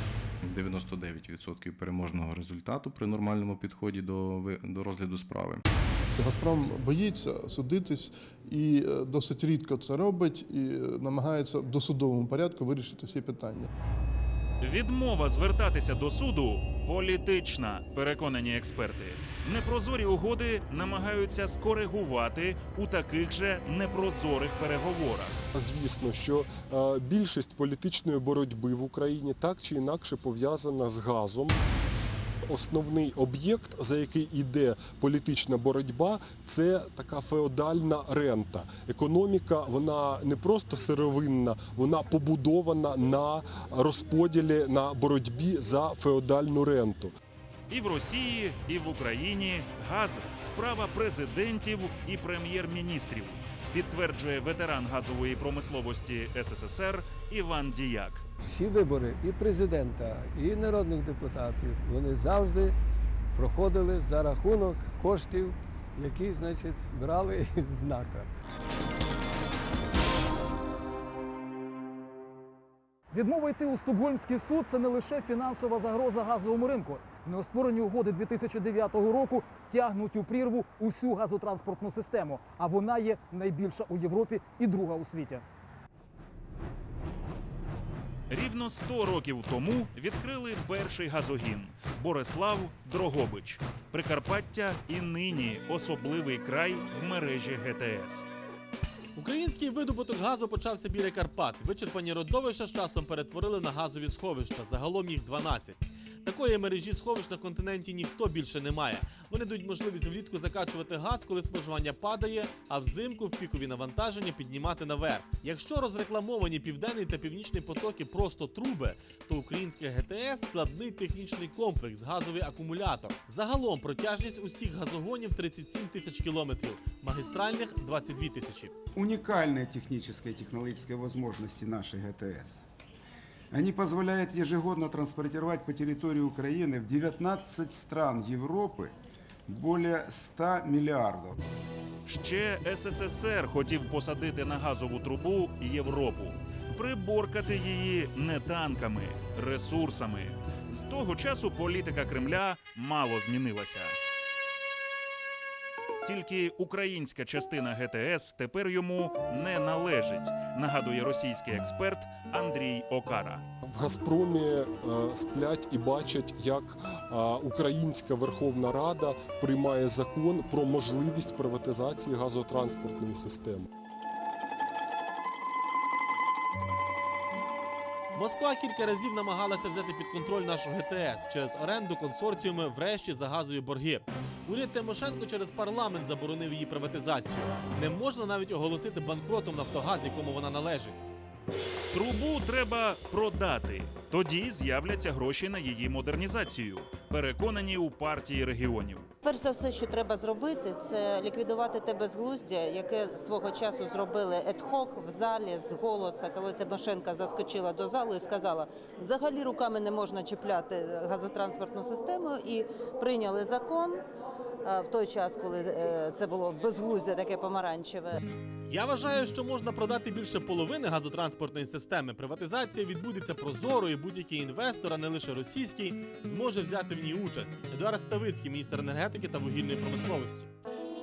99% переможного результату при нормальному підході до, до розгляду справи. Газпром боїться судитись і е, досить рідко це робить, і е, намагається в досудовому порядку вирішити всі питання. Відмова звертатися до суду політична, переконані експерти. Непрозорі угоди намагаються скоригувати у таких же непрозорих переговорах. Звісно, що е, більшість політичної боротьби в Україні так чи інакше пов'язана з газом. Основний об'єкт, за який йде політична боротьба, це така феодальна рента. Економіка вона не просто сировинна, вона побудована на розподілі на боротьбі за феодальну ренту. І в Росії, і в Україні газ справа президентів і прем'єр-міністрів, підтверджує ветеран газової промисловості СССР Іван Діяк. Всі вибори і президента, і народних депутатів вони завжди проходили за рахунок коштів, які, значить, брали із знака. Відмова йти у Стокгольмський суд це не лише фінансова загроза газовому ринку. Неоспорені угоди 2009 року тягнуть у прірву усю газотранспортну систему, а вона є найбільша у Європі і друга у світі. Рівно 100 років тому відкрили перший газогін Борислав Дрогобич. Прикарпаття і нині особливий край в мережі ГТС. Український видобуток газу почався біля Карпат. Вичерпані родовища з часом перетворили на газові сховища. Загалом їх 12. Такої мережі сховищ на континенті ніхто більше не має. Вони дають можливість влітку закачувати газ, коли споживання падає, а взимку в пікові навантаження піднімати наверх. Якщо розрекламовані південний та північний потоки просто труби, то українське ГТС складний технічний комплекс, газовий акумулятор. Загалом протяжність усіх газогонів 37 тисяч кілометрів, магістральних 22 тисячі. уникальные технические и технологические возможности нашей ГТС. Они позволяют ежегодно транспортировать по территории Украины в 19 стран Европы более 100 миллиардов. Ще СССР хотів посадити на газову трубу Європу, приборкати її не танками, ресурсами. З того часу політика Кремля мало змінилася. Тільки українська частина ГТС тепер йому не належить, нагадує російський експерт Андрій Окара. В Газпромі е, сплять і бачать, як е, Українська Верховна Рада приймає закон про можливість приватизації газотранспортної системи. Москва кілька разів намагалася взяти під контроль нашу ГТС через оренду консорціуми врешті за газові борги. Уряд Тимошенко через парламент заборонив її приватизацію. Не можна навіть оголосити банкротом Нафтогаз, якому вона належить. Трубу треба продати. Тоді з'являться гроші на її модернізацію. Переконані у партії регіонів. Перш за все, що треба зробити, це ліквідувати те безглуздя, яке свого часу зробили едхок в залі з голоса, коли Тимошенка заскочила до залу і сказала, взагалі руками не можна чіпляти газотранспортну систему, і прийняли закон в той час, коли е, це було безглуздя таке помаранчеве. Я вважаю, що можна продати більше половини газотранспортної системи. Приватизація відбудеться прозоро, і будь-який інвестор, а не лише російський, зможе взяти в ній участь. Едуард Ставицький, міністр енергетики та вугільної промисловості.